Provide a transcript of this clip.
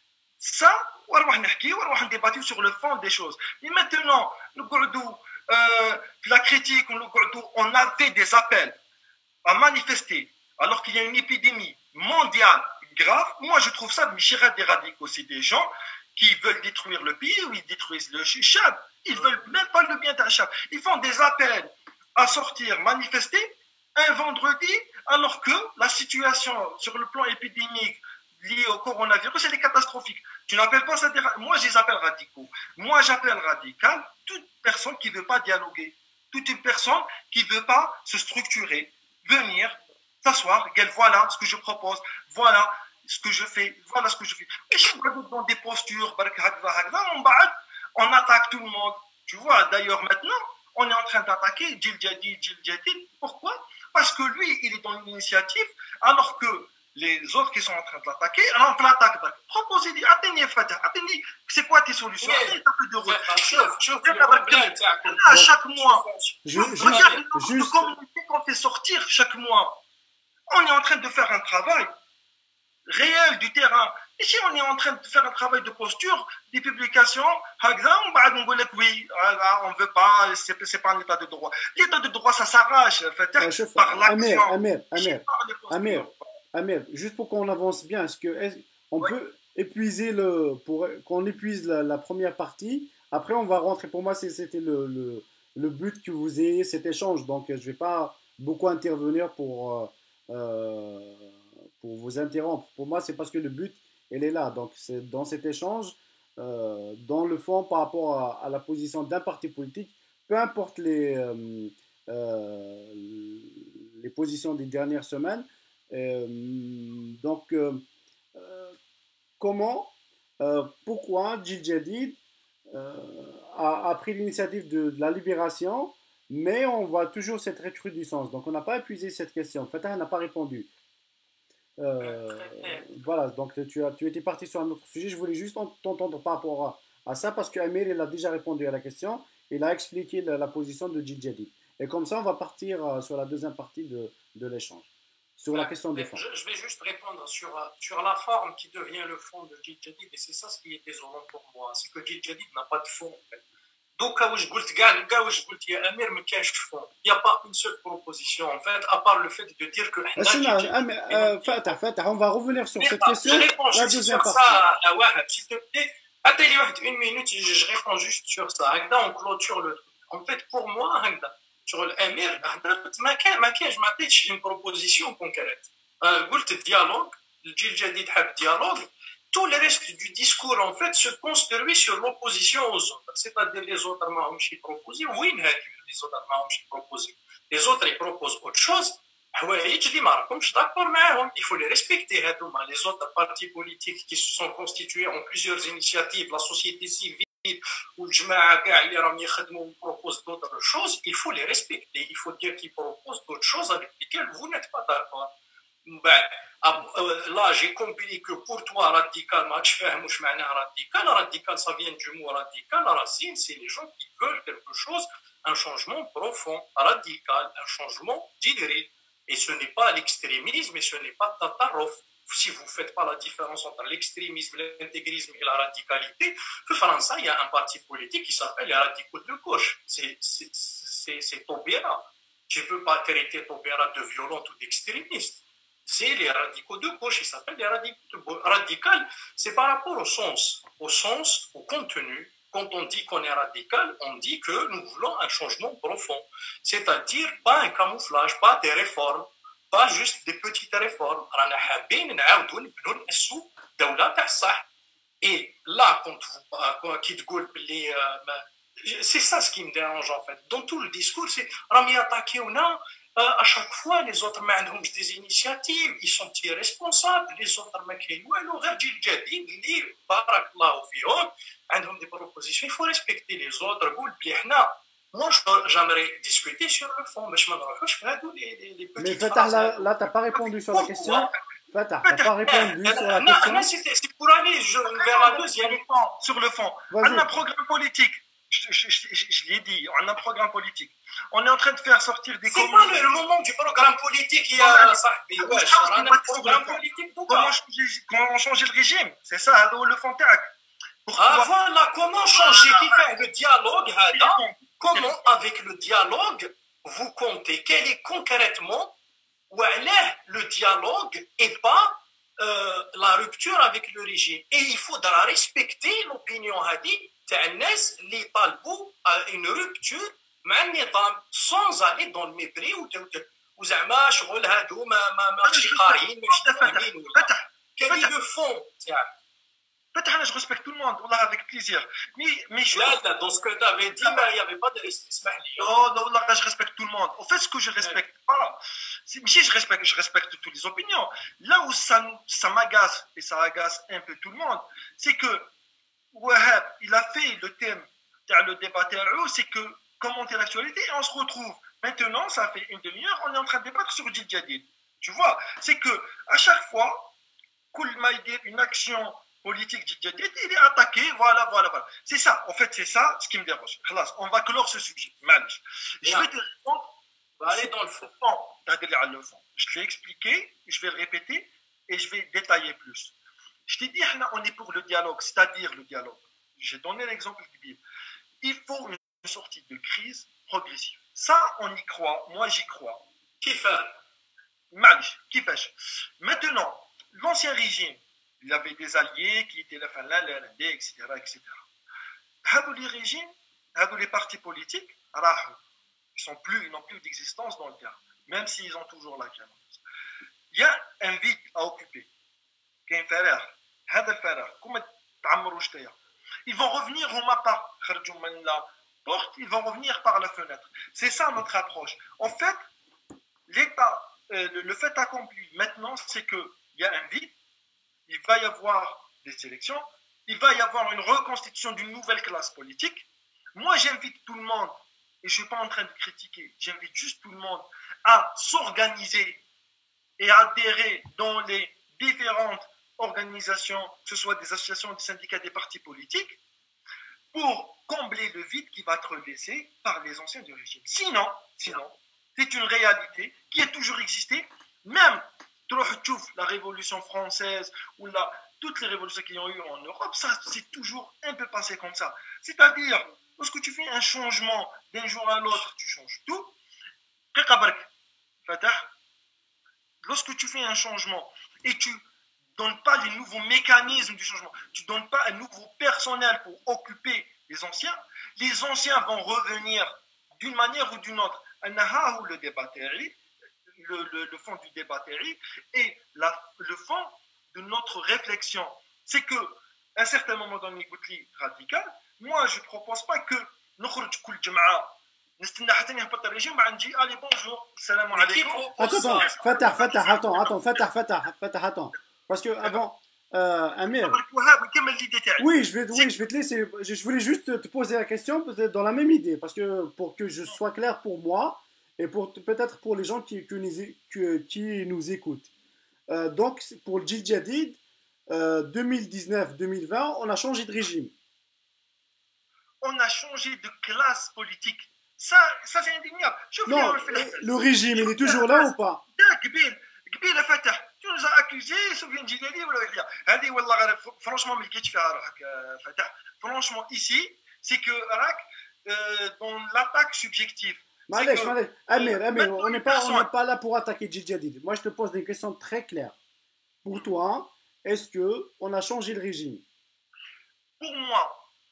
Ça, on va on débattre sur le fond des choses. Mais maintenant, nous euh, la critique, on a fait des appels à manifester alors qu'il y a une épidémie mondiale grave. Moi, je trouve ça des radicaux. C'est des gens qui veulent détruire le pays ou ils détruisent le Chad. Ils veulent même pas le bien d'un Chad. Ils font des appels à sortir, manifester un vendredi, alors que la situation sur le plan épidémique liées au coronavirus, elle est catastrophique. Tu n'appelles pas ça. Moi, je les appelle radicaux. Moi, j'appelle radical toute personne qui ne veut pas dialoguer. Toute personne qui ne veut pas se structurer, venir, s'asseoir, dire voilà ce que je propose, voilà ce que je fais, voilà ce que je fais. Et je dans des postures, on attaque tout le monde. Tu vois, d'ailleurs, maintenant, on est en train d'attaquer Djil Jadid, Pourquoi? Parce que lui, il est dans l'initiative, alors que les autres qui sont en train de l'attaquer, alors on l'attaque. Proposez, atteignez Fatah, atteignez, c'est quoi tes solutions? Atteignez ta de route. À chaque mois, regarde le communauté qu'on fait sortir chaque mois. On est en train de faire un travail réel du terrain. Ici, on est en train de faire un travail de posture, des publications. on dit oui, on ne veut pas, ce n'est pas un état de droit. L'état de droit, ça s'arrache par l'action. Amir, Amir, Amir, Amir, juste pour qu'on avance bien, est-ce que on peut épuiser le, pour qu'on épuise la, première partie. Après, on va rentrer. Pour moi, c'était le, le, le, but que vous ayez cet échange. Donc, je ne vais pas beaucoup intervenir pour, euh, euh, pour vous interrompre. Pour moi, c'est parce que le but elle est là. Donc, c'est dans cet échange, euh, dans le fond, par rapport à, la position d'un parti politique, peu importe les, euh, les positions des dernières semaines. Donc, comment, pourquoi Gilles Jadid a, pris l'initiative de, la libération, mais on voit toujours cette recrudescence. Donc, on n'a pas épuisé cette question. Fatah n'a pas répondu. Euh, voilà, donc tu, as, tu étais parti sur un autre sujet. Je voulais juste t'entendre par rapport à, ça parce qu'Amir, il a déjà répondu à la question. Il a expliqué la, position de Djidjadi. Et comme ça, on va partir euh, sur la deuxième partie de, de l'échange sur la question du fond. Je, vais juste répondre sur, euh, sur la forme qui devient le fond de Gil Jadid, et c'est ça ce qui est désolant pour moi, c'est que Gil Jadid n'a pas de fond. En fait. Donc, quand je dis Amir, mais qu'est-ce que je fais Il n'y a pas une seule proposition, en fait, à part le fait de dire que. Ah, ah, euh, Fatah, Fatah, on va revenir sur cette question. Je réponds juste sur ça, euh, Wahab, s'il te plaît. Attendez une minute, je réponds juste sur ça. Hagda, on clôture le truc. En fait, pour moi, Hagda, شغل امير هضرت ما كان ما كانش ما عطيتش بروبوزيسيون كونكريت euh، قلت ديالوج الجيل الجديد ديالوج tout le reste du discours, en fait, se construit sur l'opposition aux autres. C'est-à-dire les autres les autres proposent autre chose. Il faut les respecter. Les autres partis politiques qui se sont constitués en plusieurs initiatives, la société civile, ou le ils proposent d'autres choses, il faut les respecter. Il faut dire qu'ils proposent d'autres choses avec lesquelles vous n'êtes pas d'accord. Ben, ah, euh, là, j'ai compris que pour toi, radical, radical, radical, ça vient du mot radical. La racine, c'est les gens qui veulent quelque chose, un changement profond, radical, un changement d'idée. Et ce n'est pas l'extrémisme et ce n'est pas Tatarov. Si vous ne faites pas la différence entre l'extrémisme, l'intégrisme et la radicalité, en France, il y a un parti politique qui s'appelle les radicaux de gauche. C'est Tobera. Je ne peux pas traiter Tobera de violente ou d'extrémiste c'est les radicaux de gauche, ils s'appellent les radicaux de Radical, c'est par rapport au sens, au sens, au contenu. Quand on dit qu'on est radical, on dit que nous voulons un changement profond. C'est-à-dire pas un camouflage, pas des réformes, با جوست دي بوتيت ريفورم رانا حابين نعاودوا نبنوا ناسو دوله تاع الصح اي لا كونت كي تقول بلي سي سا سكي me ان فيت دون تو tout le discours راهم ياتاكيونا euh, à chaque fois les autres ما عندهمش des initiatives ils sont irresponsables. Les autres ما كاين والو غير جيل جديد اللي بارك الله فيهم عندهم دي بروبوزيسيون il faut respecter les autres. قول بلي حنا Moi, j'aimerais discuter sur le fond, mais je me les, les Mais Fatah, là, euh, là tu n'as pas répondu sur la question. Fatah, tu n'as pas répondu euh, sur la question. Non, c'est pour aller vers la deuxième sur le fond. On a un programme politique. Je, je, je, je l'ai dit, on a un programme politique. On est en train de faire sortir des C'est le, moment du programme politique. Il y a un programme politique. Comment changer le régime? C'est ça, le fond tac. Ah voilà, comment changer? Qui fait le dialogue comment avec le dialogue vous comptez? Quel est concrètement où est le dialogue et pas euh, la rupture avec le régime? Et il faudra respecter l'opinion Hadi, les talbou à une rupture sans aller dans le mépris ou زعما شغل هادو le fond? Peut-être je respecte tout le monde, Allah, avec plaisir. Mais, je... Là, dans ce que tu avais dit, ah, il n'y avait pas de respect. Oh, non, non, je respecte tout le monde. Au fait, ce que je respecte pas, voilà. si je respecte, je respecte toutes les opinions. Là où ça, ça m'agace, et ça agace un peu tout le monde, c'est que Wahab, il a fait le thème, le débat c'est que commenter l'actualité, et on se retrouve. Maintenant, ça fait une demi-heure, on est en train de débattre sur Djidjadid. Tu vois, c'est que à chaque fois, Koulmaïd, une action politique il est attaqué, voilà, voilà, voilà. C'est ça, en fait, c'est ça ce qui me dérange. On va clore ce sujet. Je vais te répondre. On va aller dans le fond. Je te l'ai expliqué, je vais le répéter et je vais détailler plus. Je t'ai dit, on est pour le dialogue, c'est-à-dire le dialogue. J'ai donné l'exemple du Bible. Il faut une sortie de crise progressive. Ça, on y croit. Moi, j'y crois. Qui fait? Qui fait? Maintenant, l'ancien régime, il avait des alliés qui étaient la Finlande, l'Inde, etc. etc. Les régimes, les partis politiques, ils n'ont plus d'existence dans le terrain, même s'ils ont toujours la carte. Il y a un vide à occuper. Ils vont revenir au mapa, la porte, ils vont revenir par la fenêtre. C'est ça notre approche. En fait, l'État, euh, le fait accompli maintenant, c'est qu'il y a un vide il va y avoir des élections, il va y avoir une reconstitution d'une nouvelle classe politique. Moi, j'invite tout le monde, et je ne suis pas en train de critiquer, j'invite juste tout le monde à s'organiser et à adhérer dans les différentes organisations, que ce soit des associations, des syndicats, des partis politiques, pour combler le vide qui va être laissé par les anciens du régime. Sinon, sinon, c'est une réalité qui a toujours existé, même la révolution française ou la, toutes les révolutions qu'il y a eu en Europe, ça c'est toujours un peu passé comme ça. C'est-à-dire, lorsque tu fais un changement d'un jour à l'autre, tu changes tout. Lorsque tu fais un changement et tu donnes pas les nouveaux mécanismes du changement, tu donnes pas un nouveau personnel pour occuper les anciens, les anciens vont revenir d'une manière ou d'une autre. Le débat le, fond du débat théorique et la, le fond de notre réflexion. C'est que, un certain moment dans Nikoutli radical, moi je ne propose pas que nous coul jama'a. نجي bah, attends attends attends attends parce que avant Euh, Amir. Oui, je vais, oui, je voulais juste te poser la question dans la même idée, parce que pour que je sois clair pour moi, et pour peut-être pour les gens qui, qui, nous écoutent. Euh, donc, pour le Jadid, 2019-2020, on a changé de régime. On a changé de classe politique. Ça, ça c'est indéniable. Non, le régime, il est toujours là ou pas? tu nous as accusé, Soufiane Jidadi ou la Franchement, Franchement, ici, c'est que euh, dans l'attaque subjective, Amir, Amir, on n'est pas, pas là pour attaquer Djidjadid. Moi, je te pose des questions très claires. Pour toi, est-ce que on a changé le régime? Pour moi,